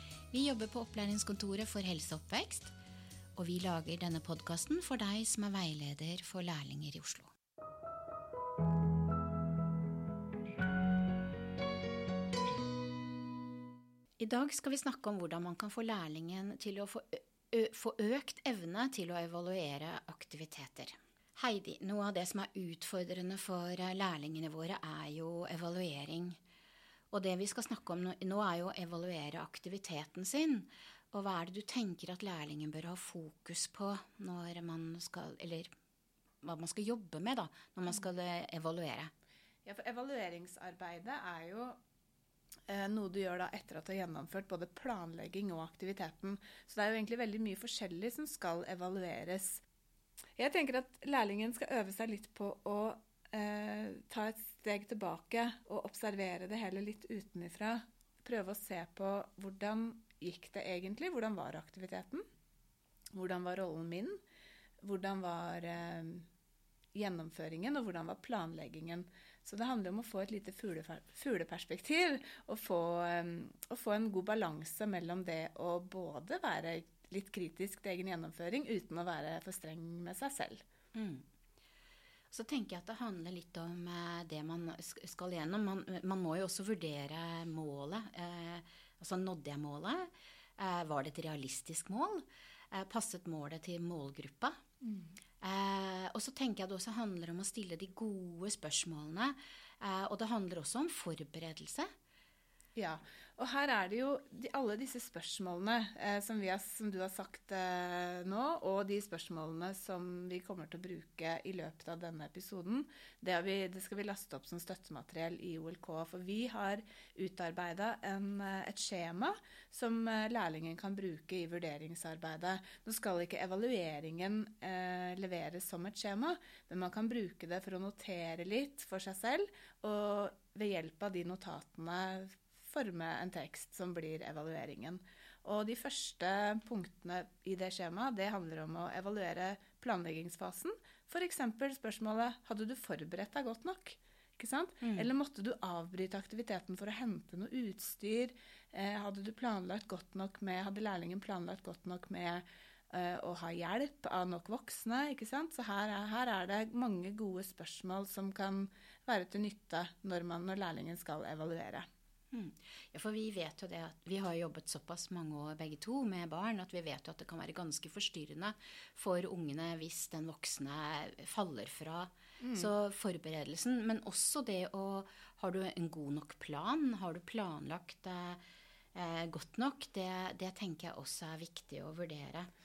Vi jobber på Opplæringskontoret for helse og oppvekst, og vi lager denne podkasten for deg som er veileder for lærlinger i Oslo. I dag skal vi snakke om hvordan man kan få lærlingen til å få, få økt evne til å evaluere aktiviteter. Heidi, noe av det som er utfordrende for lærlingene våre, er jo evaluering. Og det vi skal snakke om nå, er jo å evaluere aktiviteten sin. Og hva er det du tenker at lærlingen bør ha fokus på når man skal Eller hva man skal jobbe med da, når man skal evaluere? Ja, for evalueringsarbeidet er jo eh, noe du gjør da etter at du har gjennomført både planlegging og aktiviteten. Så det er jo egentlig veldig mye forskjellig som skal evalueres. Jeg tenker at lærlingen skal øve seg litt på å eh, ta et steg tilbake og observere det hele litt utenifra. Prøve å se på hvordan gikk det egentlig? Hvordan var aktiviteten? Hvordan var rollen min? Hvordan var eh, gjennomføringen, og hvordan var planleggingen? Så det handler om å få et lite fugleperspektiv og få, og få en god balanse mellom det å både være litt kritisk til egen gjennomføring uten å være for streng med seg selv. Mm. Så tenker jeg at det handler litt om eh, det man skal gjennom. Man, man må jo også vurdere målet. Eh, altså nådde jeg målet? Eh, var det et realistisk mål? Eh, passet målet til målgruppa? Mm. Eh, og så tenker jeg det også handler om å stille de gode spørsmålene. Eh, og det handler også om forberedelse. Ja, og her er det jo de, alle disse spørsmålene eh, som, har, som, du har sagt eh, nå, og de spørsmålene som vi kommer til å bruke i løpet av denne episoden, det, vi, det skal vi laste opp som støttemateriell i OLK. For vi har utarbeida eh, et skjema som eh, lærlingen kan bruke i vurderingsarbeidet. Nå skal ikke evalueringen eh, leveres som et skjema, men man kan bruke det for å notere litt for seg selv. og ved hjelp av de notatene forme en tekst som blir evalueringen. Og de første punktene i det skjemaet det handler om å evaluere planleggingsfasen. F.eks. spørsmålet hadde du forberedt deg godt nok? Mm. Eller måtte du avbryte aktiviteten for å hente noe utstyr? Eh, hadde du planlagt godt nok med, hadde lærlingen planlagt godt nok med eh, å ha hjelp av nok voksne? ikke sant? Så her er, her er, det mange gode spørsmål som kan være til nytte når, man, når lærlingen skal evaluere. Mm. Ja, for vi vet jo det at vi har jobbet såpass mange år begge to med barn at vi vet jo at det kan være ganske forstyrrende for ungene hvis den voksne faller fra. Mm. Så forberedelsen, men også det å Har du en god nok plan? Har du planlagt eh, godt nok? Det, det, tenker jeg også er viktig å vurdere.